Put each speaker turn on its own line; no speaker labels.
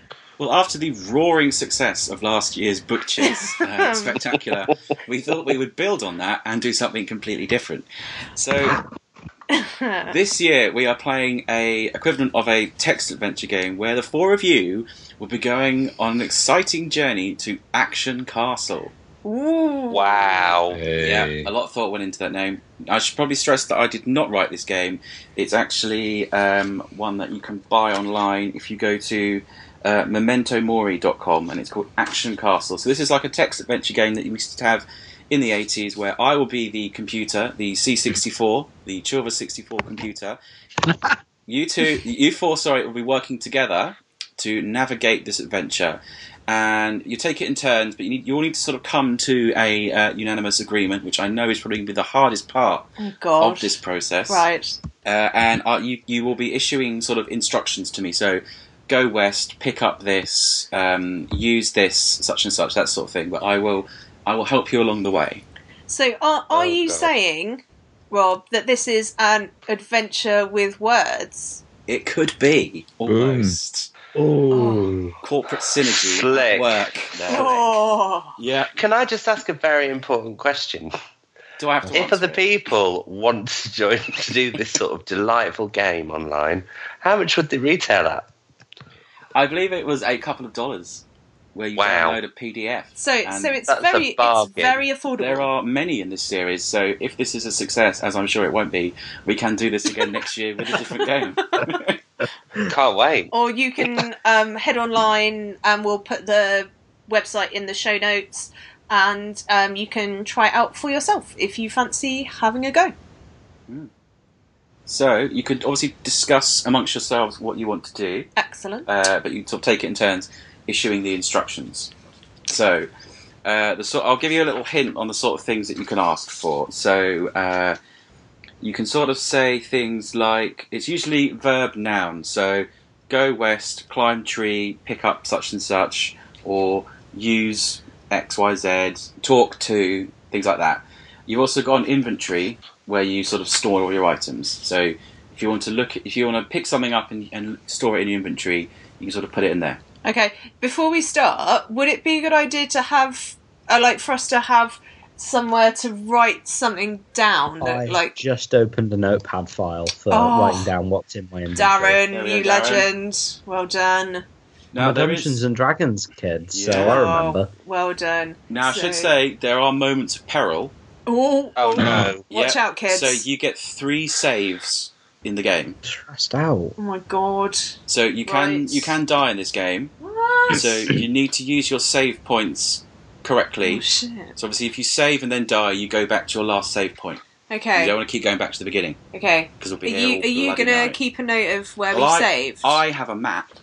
Well, after the roaring success of last year's book chase, uh, spectacular, we thought we would build on that and do something completely different. So this year we are playing a equivalent of a text adventure game where the four of you will be going on an exciting journey to Action Castle.
Ooh.
wow.
Hey.
Yeah, a lot of thought went into that name. I should probably stress that I did not write this game. It's actually um, one that you can buy online if you go to uh, mementomori.com and it's called Action Castle. So this is like a text adventure game that you used to have in the 80s where I will be the computer, the C64, the Chilva 64 computer. you two, you four, sorry, will be working together to navigate this adventure and you take it in turns, but you, need, you all need to sort of come to a uh, unanimous agreement, which I know is probably going to be the hardest part
Oh, God.
of this process.
Right.
Uh, and uh, you, you will be issuing sort of instructions to me. So go west, pick up this, um, use this, such and such, that sort of thing. But I will, I will help you along the way.
So are are
Oh,
you
God.
saying, Rob, that this is an adventure with words?
It could be almost
Oh.
Ooh.
corporate synergy
Mm. Slick.
at work. there.
Oh.
Yeah.
Can I just ask a very important question?
Do I have to?
If
answer
other
it?
people want to join to do this sort of delightful game online, how much would they retail at?
I believe it was a couple of dollars. Where you
Wow.
download a PDF.
So
and
so it's
That's a
very it's
bargain.
very affordable.
There are many in this series, so if this is a success, as I'm sure it won't be, we can do this again next year with a different game.
Can't wait.
or you can um, head online and we'll put the website in the show notes and um, you can try it out for yourself if you fancy having a go
so you could obviously discuss amongst yourselves what you want to do,
excellent
uh, but you sort of take it in turns, issuing the instructions. So uh, the sort, I'll give you a little hint on the sort of things that you can ask for. So uh, you can sort of say things like it's usually verb noun. So go west, climb tree, pick up such and such, or use X Y Z, talk to things like that. You've also got an inventory where you sort of store all your items. So if you want to look, if you want to pick something up and, and store it in your inventory, you can sort of put it in there.
okay before we start would it be a good idea to have uh, like for us to have somewhere to write something down.
I
That, like
just opened a notepad file for
Oh.
writing down what's in my inventory.
Darren,
There we
you
go, Darren.
legend. Well done.
I'm
Now,
a
there
Dungeons
is-
and Dragons kid, so
Yeah.
I
Oh,
remember.
well done.
now I should
So-
say there are moments of peril.
Oh,
Oh
no.
no.
Watch
Yeah,
out, kids.
So you get three saves in the game.
Stressed out.
oh my god.
So you can
Right.
you can die in this game.
What?
So you need to use your save
Oh,
points correctly.
shit.
So obviously, if you save and then die, you go back to your last save point. You
Okay.
don't want to keep going back to the beginning
Okay.
because we'll
Are
be here.
you
all
are you
bloody
gonna
night.
keep a note of where
Well,
we
I-
saved?
I have a map